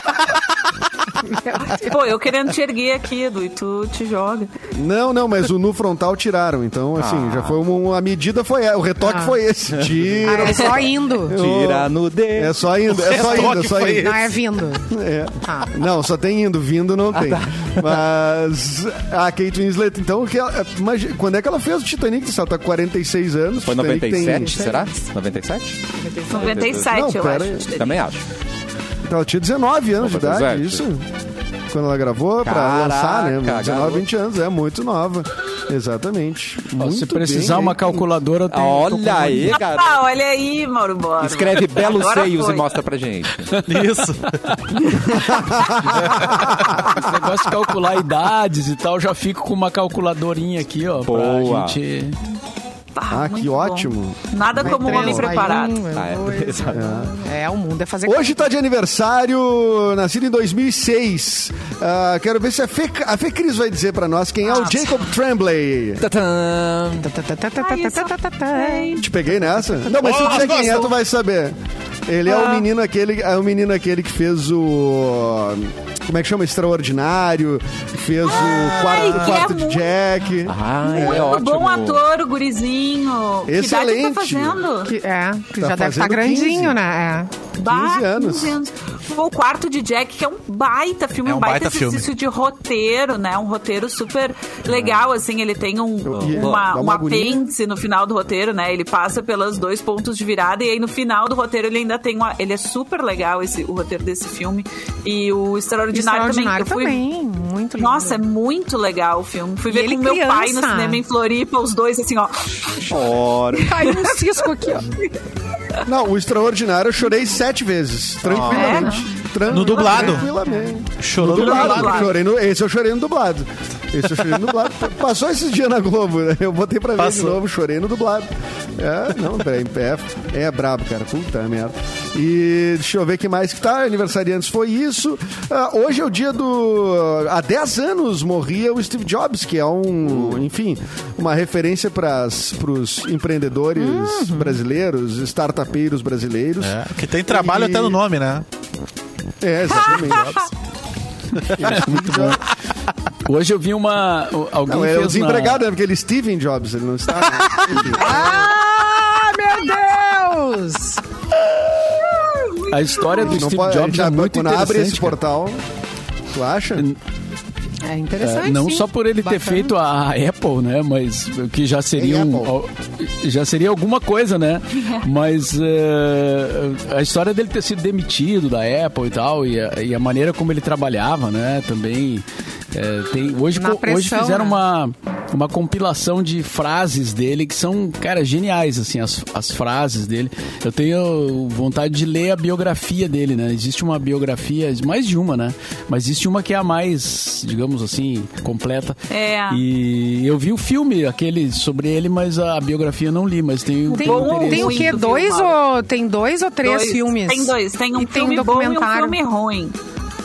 Pô, eu querendo te erguer aqui, Edu, e tu te joga. Não, não, mas o nu frontal tiraram. Então, assim, Ah. já foi uma. A medida foi. é, O retoque foi esse. Ah, Tira. é só indo. Tira a nudez. É só indo, é só indo, é só Foi indo. Não é vindo. É. Ah. Não, só tem indo, vindo Ah, não tá. tem. Mas a Kate Winslet, então, que ela- imagina- quando é que ela fez o Titanic? Ela tá com 46 anos. Foi Titanic 97, será? 97? 97, Não, eu pera acho. aí. Também acho. Tem, então, ela tinha 19 anos de Opa, idade, 17. isso? Quando ela gravou pra Caraca, lançar, né? 19, garoto. 20 anos, é muito nova. Exatamente. Ó, Muito se precisar bem, uma hein? calculadora, eu tenho. tô com Ah, Olha uma aí, cara. Ah, olha aí, Mauro Borba. Escreve belos né? Agora seios foi. e mostra pra gente. Isso. Esse negócio de calcular idades e tal, já fico com uma calculadorinha aqui, ó. Boa. Pra gente Pá, Ah, que muito bom. ótimo. Nada como um homem Três, vai preparado. um, Ah, vai dois, vai- é, o mundo é fazer Hoje tá de aniversário, nascido em 2006. Ah, quero ver se a Fê, a Fê Cris vai dizer pra nós quem é o Jacob Tremblay. Tadã. Tá, Ai, eu sou bem. Te peguei nessa? Não, mas se Oh, tu disser quem é, nossa. tu vai saber. Ele é o Ah. menino aquele, é o menino aquele que fez o como é que chama extraordinário, que fez o quarto, que é quarto de muito- Jack. Ah, Muito é ótimo. bom ator, o gurizinho. Excelente. Que idade ele tá fazendo? Que, é, que Tá já deve estar fazendo grandinho, 15. né? Bah, 15 anos. 15 Pô, o quarto de Jack, que é um baita filme, É um um baita, baita filme. exercício de roteiro, né? Um roteiro super legal, assim. Ele tem um, e- uma, dá um uma agonia. apêndice no final do roteiro, né? Ele passa pelos dois pontos de virada e aí no final do roteiro ele ainda tem uma. Ele é super legal esse, o roteiro desse filme. E o É. Extraordinário, Extraordinário também. Eu fui- também. Muito lindo. Nossa, é muito legal o filme. Fui E ver ele com meu pai no criança. cinema em Floripa, os dois assim, ó. Ora, Caiu um cisco aqui, ó. Não, o extraordinário eu chorei sete vezes, É. tranquilamente. Tran- No dublado? Tranquilamente. Chorou No no dublado, dublado. Chorei no, esse eu chorei no dublado. Esse eu chorei no dublado. Passou esses dias na Globo, né? Eu botei pra ver Passou. de novo, chorei no dublado. É, não, peraí, é, é brabo, cara. Puta merda. E deixa eu ver que mais que tá. Aniversariantes foi isso. Ah, hoje é o dia do. Há 10 anos morria o Steve Jobs, que é um, enfim, uma referência para os empreendedores brasileiros, startupeiros brasileiros. Uhum. É, que tem trabalho E- até no nome, né? É, exatamente. Hoje eu vi uma. o- Alguém Não, é fez o na- desempregado, né? Porque ele é Steven Jobs, ele não está. né? Enfim. Ah, meu Deus! A história do não Steve pode, Jobs já, é muito quando abre esse interessante. cara. portal. Tu acha? É É, interessante. não sim. só por ele ter Bacana. feito a Apple, né? Mas o que já seria Tem um- Apple. al- já seria alguma coisa, né? Mas eh, a história dele ter sido demitido da Apple e tal e a, e a maneira como ele trabalhava, né? Também eh, tem hoje Na co- hoje pressão, fizeram né? uma uma compilação de frases dele que são, cara, geniais, assim, as, as frases dele. Eu tenho vontade de ler a biografia dele, né? Existe uma biografia, mais de uma, né? Mas existe uma que é a mais, digamos assim, completa. É. E eu vi o filme, aquele sobre ele, mas a biografia eu não li, mas tem Tem, Bom, tem o muito quê? filmado. Dois ou, tem dois ou três Dois. filmes? Tem dois. Tem um e filme tem bom e um documentário. filme ruim.